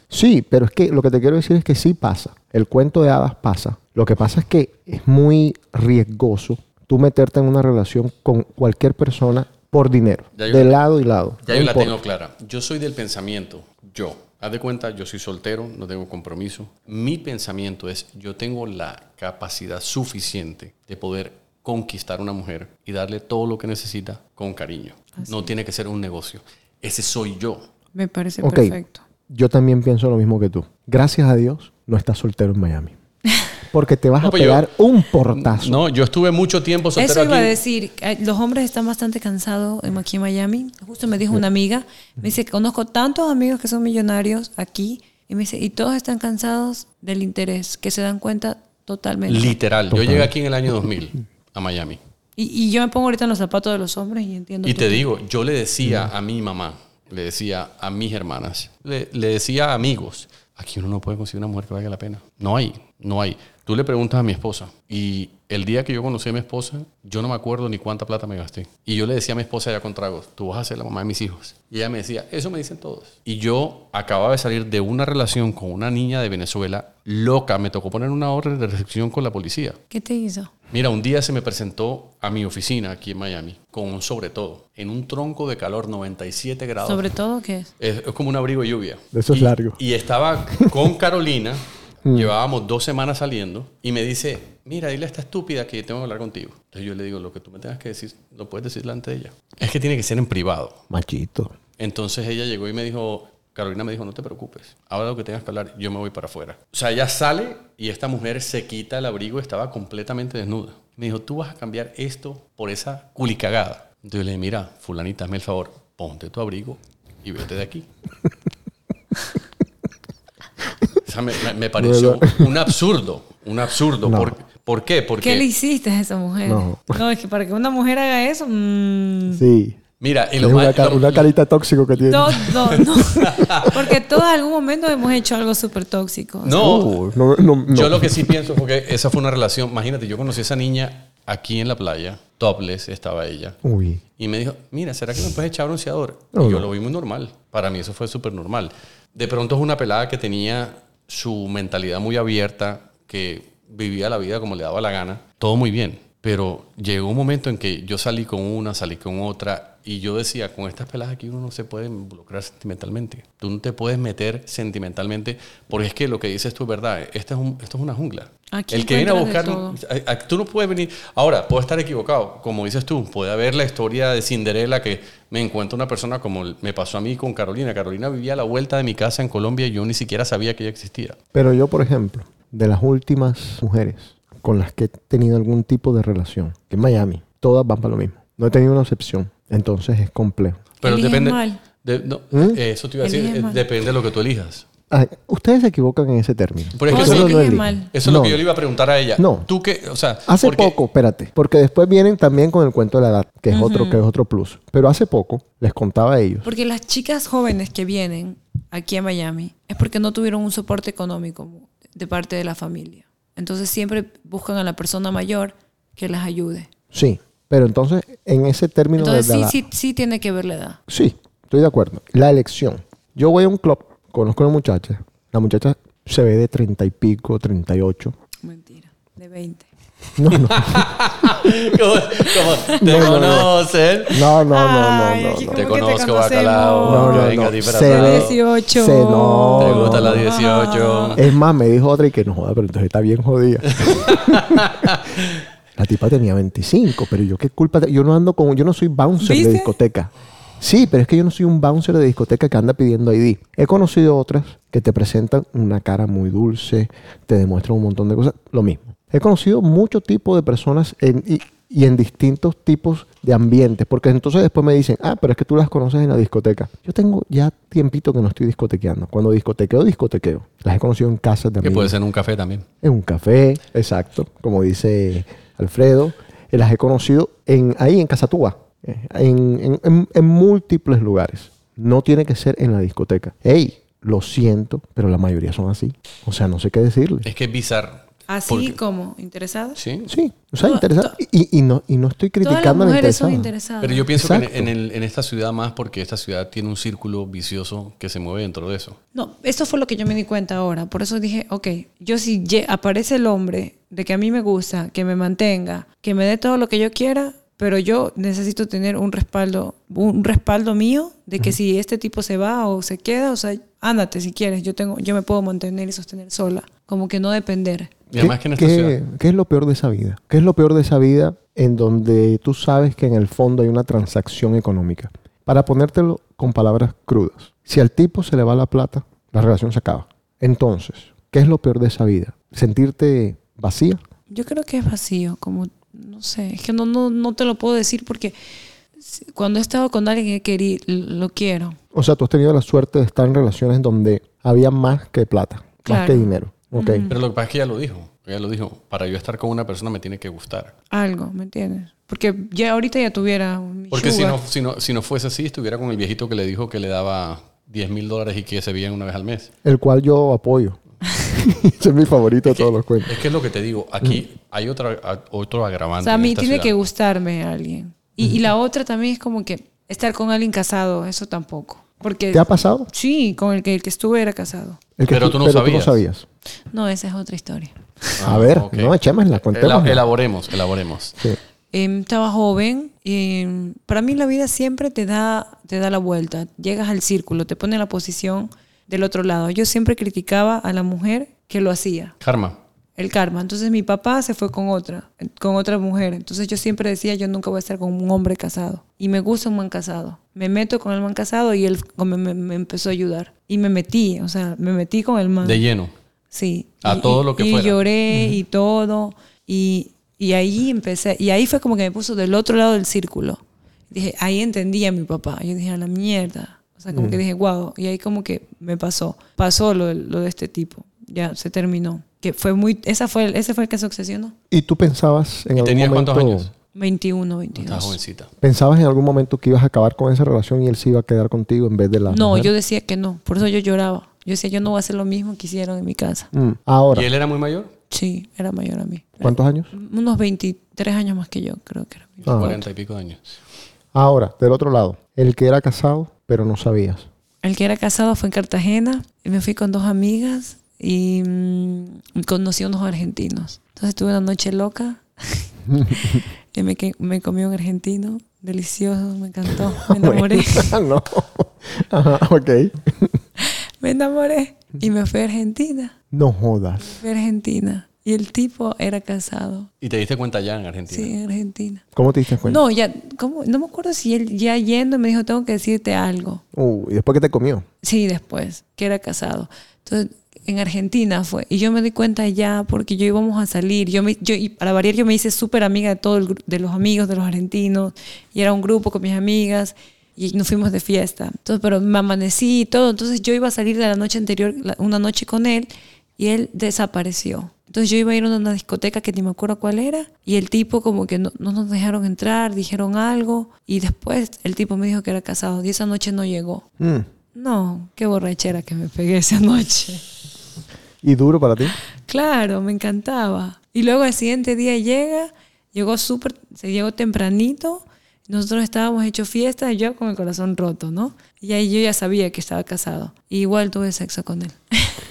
Sí, pero es que lo que te quiero decir es que sí pasa. El cuento de hadas pasa. Lo que pasa es que es muy riesgoso tú meterte en una relación con cualquier persona por dinero, Ya de yo la- lado y lado. no Ya yo la importa. tengo clara. Yo soy del pensamiento, yo. Haz de cuenta, yo soy soltero, no tengo compromiso. Mi pensamiento es, yo tengo la capacidad suficiente de poder conquistar una mujer y darle todo lo que necesita con cariño. No tiene que ser un negocio. Ese soy yo. Me parece Ok, perfecto. yo también pienso lo mismo que tú. Gracias a Dios no estás soltero en Miami. Porque te vas No, a pues yo- pegar un portazo. No, yo estuve mucho tiempo soltero Ah, Eso iba a aquí. decir, eh, los hombres están bastante cansados en- aquí en Miami. Justo me dijo una amiga, me dice, conozco tantos amigos que son millonarios aquí, y me dice, y todos están cansados del interés, que se dan cuenta totalmente. Literal. Yo llegué aquí en el año 2000 a Miami. y, y yo me pongo ahorita en los zapatos de los hombres y entiendo. Y todo. te digo, yo le decía a mi mamá, le decía a mis hermanas, le, le decía a amigos, aquí uno no puede conseguir una mujer que valga la pena. No hay, no hay. Tú le preguntas a mi esposa y el día que yo conocí a mi esposa, yo no me acuerdo ni cuánta plata me gasté. Y yo le decía a mi esposa ya con tragos, tú vas a ser la mamá de mis hijos. Y ella me decía, eso me dicen todos. Y yo acababa de salir de una relación con una niña de Venezuela loca, me tocó poner una orden de recepción con la policía. ¿Qué te hizo? Mira, un día se me presentó a mi oficina aquí en Miami con un sobre todo, en un tronco de calor 97 grados. Sobre todo que es. es, es como un abrigo de lluvia. Eso es Y- largo. Y estaba con Carolina, llevábamos dos semanas saliendo, y me dice, mira, dile a esta estúpida que tengo que hablar contigo. Entonces yo le digo, lo que tú me tengas que decir, lo puedes decir delante de ella. Es que tiene que ser en privado. Machito. Entonces ella llegó y me dijo, Carolina me dijo, no te preocupes, ahora lo que tengas que hablar, yo me voy para afuera. O sea, ella sale y esta mujer se quita el abrigo y estaba completamente desnuda. Me dijo, tú vas a cambiar esto por esa culicagada. Entonces yo le dije, mira, fulanita, hazme el favor, ponte tu abrigo y vete de aquí. O sea, me, me- me pareció un absurdo, un absurdo. No. ¿Por, por qué? Porque... ¿Qué le hiciste a esa mujer? No. es que para que una mujer haga eso, mm, Sí. Mira, y Es lo una, más- ca- lo- una carita tóxico que tiene. todo, no. Porque todos en algún momento hemos hecho algo súper tóxico. No, Uh, no, no, no. Yo lo que sí pienso, porque esa fue una relación, imagínate, yo conocí a esa niña aquí en la playa, topless estaba ella, Uy. y me dijo, mira, ¿será que me puedes echar bronceador? Y No, yo no. lo vi muy normal, para mí eso fue súper normal. De pronto es una pelada que tenía su mentalidad muy abierta, que vivía la vida como le daba la gana, todo muy bien, pero llegó un momento en que yo salí con una, salí con otra, y yo decía, con estas peladas aquí uno no se puede involucrar sentimentalmente. Tú no te puedes meter sentimentalmente, porque es que lo que dices tú es verdad. Esta es un- esto es una jungla. Aquí El que viene a encuentras buscar, Ah, de todo. a- a- tú no puedes venir. Ahora, puedo estar equivocado, como dices tú, puede haber la historia de Cinderela que me encuentro una persona como el- me pasó a mí con Carolina. Carolina vivía a la vuelta de mi casa en Colombia y yo ni siquiera sabía que ella existía. Pero yo, por ejemplo, de las últimas mujeres con las que he tenido algún tipo de relación, que en Miami, todas van para lo mismo. No he tenido una excepción. Entonces es complejo. Pero Eliges depende. mal. de- no, eh, Eso te iba a Eliges decir, eh, mal. depende de lo que tú elijas. Ah, ustedes se equivocan en ese término. Por ejemplo, Eso Todo no que lo elige eligen. mal. Eso es lo No. que yo le iba a preguntar a ella. No. Tú que, o sea, Hace porque- poco, espérate, porque después vienen también con el cuento de la edad, que es otro, que es otro plus. Pero hace poco les contaba a ellos. Porque las chicas jóvenes que vienen aquí a Miami es porque no tuvieron un soporte económico de parte de la familia. Entonces siempre buscan a la persona mayor que las ayude. Sí, pero entonces en ese término Entonces de la sí, edad- sí, sí tiene que ver la edad. Sí, estoy de acuerdo. La elección. Yo voy a un club, conozco a una muchacha. La muchacha se ve de treinta y pico, treinta y ocho. Mentira, de 20. No, no, como, como te conocen. no, no, no, Ay, no, no, aquí no. como Te que te conozco, conocemos. bacalao. No, no, venga, no. disfrazado. Se ve- 18. Se- Te no, gusta no, la no. 18. Es más, me dijo otra y que no joda, pero entonces está bien jodida. la tipa tenía 25, pero yo qué culpa. te- Yo no ando con. Yo no soy bouncer ¿Viste? de discoteca. Sí, pero es que yo no soy un bouncer de discoteca que anda pidiendo ID. He conocido otras que te presentan una cara muy dulce, te demuestran un montón de cosas. Lo mismo. He conocido mucho tipo de personas en- y, y en distintos tipos de ambientes, porque entonces después me dicen, ah, pero es que tú las conoces en la discoteca. Yo tengo ya tiempito que no estoy discotequeando. Cuando discotequeo, discotequeo. Las he conocido en casas de Que amigos. puede ser un café también. En un café, exacto, como dice Alfredo. Eh, Las he conocido en, ahí en Casatúa, eh, en, en- en- en múltiples lugares. No tiene que ser en la discoteca. ¡Ey! Lo siento, pero la mayoría son así. O sea, no sé qué decirle. Es que es bizarro. Así Porque- como, ¿interesadas? Sí. Sí, o sea, Toda- interesante. Y, y no, y no estoy Todas las criticando a la mujeres son interesada. interesadas. Pero yo pienso que Exacto. en, en el- en esta ciudad más porque esta ciudad tiene un círculo vicioso que se mueve dentro de eso. No, eso fue lo que yo me di cuenta ahora. Por eso dije, ok, yo si lle- aparece el hombre de que a mí me gusta, que me mantenga, que me dé todo lo que yo quiera, Pero yo necesito tener un respaldo, un respaldo mío de que si este tipo se va o se queda, o sea, ándate si quieres, yo tengo, yo me puedo mantener y sostener sola, como que no depender. Y además que en esta qué- ciudad. qué es lo peor de esa vida? ¿Qué es lo peor de esa vida en donde tú sabes que en el fondo hay una transacción económica? Para ponértelo con palabras crudas. Si al tipo se le va la plata, la relación se acaba. Entonces, ¿qué es lo peor de esa vida? ¿Sentirte vacía? Yo creo que es vacío, como, no sé, es que no, no, no te lo puedo decir porque si- cuando he estado con alguien que querí, lo quiero. O sea, tú has tenido la suerte de estar en relaciones donde había más que plata, más Claro. que dinero. Ok. Pero lo que pasa es que ella lo dijo. Ella lo dijo. Para yo estar con una persona me tiene que gustar. algo, ¿me entiendes? Porque ya ahorita ya tuviera un Porque si sugar. no, si, no, si no fuese así, estuviera con el viejito que le dijo que le daba 10 mil dólares y que se veían una vez al mes. El cual yo apoyo. Ese es mi favorito de todos los cuentos. Mm. Es que es lo que te digo. Aquí hay otra, a- otro agravante. O sea, a en mí esta tiene que ciudad. gustarme alguien. Y, y la otra también es como que estar con alguien casado, eso tampoco. Porque ¿Te ha pasado? sí, con el que, el que estuve era casado. El que Pero tú no sabías. sabías. No, esa es otra historia. Ah, a ver, ok. no, echémosla, Ela- contémosla. elaboremos, elaboremos. Sí. Em, estaba joven. em, para mí la vida siempre te da, te da la vuelta. Llegas al círculo, te pone en la posición del otro lado. Yo siempre criticaba a la mujer que lo hacía. Karma. el karma. Entonces mi papá se fue con otra, con otra mujer. Entonces yo siempre decía, yo nunca voy a estar con un hombre casado. Y me gusta un man casado. Me meto con el man casado y él me, me- me empezó a ayudar. Y me metí, o sea, me metí con el man. De lleno. Sí. A Y- todo y- lo que y fuera. lloré y todo. Y, y ahí empecé. Y ahí fue como que me puso del otro lado del círculo. Dije, ahí entendí a mi papá. Yo dije, a la mierda. O sea, como que dije, wow. Y ahí como que me pasó. Pasó lo, lo de este tipo. Ya se terminó. Que fue muy. Esa fue, el- ese fue el que se obsesionó. ¿Y tú pensabas en algún tenías momento? cuántos años? 21, Estás 22. jovencita. ¿Pensabas en algún momento que ibas a acabar con esa relación y él se iba a quedar contigo en vez de la No, mujer? yo decía que no. Por eso yo lloraba. Yo decía, yo no voy a hacer lo mismo que hicieron en mi casa. Mm, Ahora, ¿Y él era muy mayor? Sí, era mayor a mí. ¿cuántos años? Unos 23 años más que yo, creo que era. Ah, 40 y pico de años. Ahora, del otro lado, el que era casado, pero no sabías. El que era casado fue en Cartagena y me fui con dos amigas y mm, conocí a unos argentinos. Entonces tuve una noche loca y me, que- me comí un argentino delicioso, me encantó, me enamoré, no. Ajá, ok. me enamoré y me fui a Argentina, No jodas. me fui a Argentina. Y el tipo era casado, Y te diste cuenta ya en Argentina. sí, en Argentina. ¿Cómo te diste cuenta? No, ya, ¿cómo? no me acuerdo si él ya yendo me dijo, tengo que decirte algo. Uh, ¿Y después qué te comió? Sí, después, que era casado. Entonces, en Argentina fue. Y yo me di cuenta ya porque yo íbamos a salir. Yo me, yo, y para variar, yo me hice súper amiga de todo el gru- de los amigos, de los argentinos. Y era un grupo con mis amigas. Y nos fuimos de fiesta. Entonces, pero me amanecí y todo. Entonces, yo iba a salir de la noche anterior, la- una noche con él. Y él desapareció. Entonces yo iba a ir a una discoteca que ni me acuerdo cuál era y el tipo como que no, no nos dejaron entrar, dijeron algo y después el tipo me dijo que era casado y esa noche no llegó. Mm. No, qué borrachera que me pegué esa noche. ¿Y duro para ti? Claro, me encantaba. Y luego al siguiente día llega, llegó súper, se llegó tempranito. Nosotros estábamos hecho fiesta, y yo con el corazón roto, ¿no? Y ahí yo ya sabía que estaba casado. Y igual tuve sexo con él.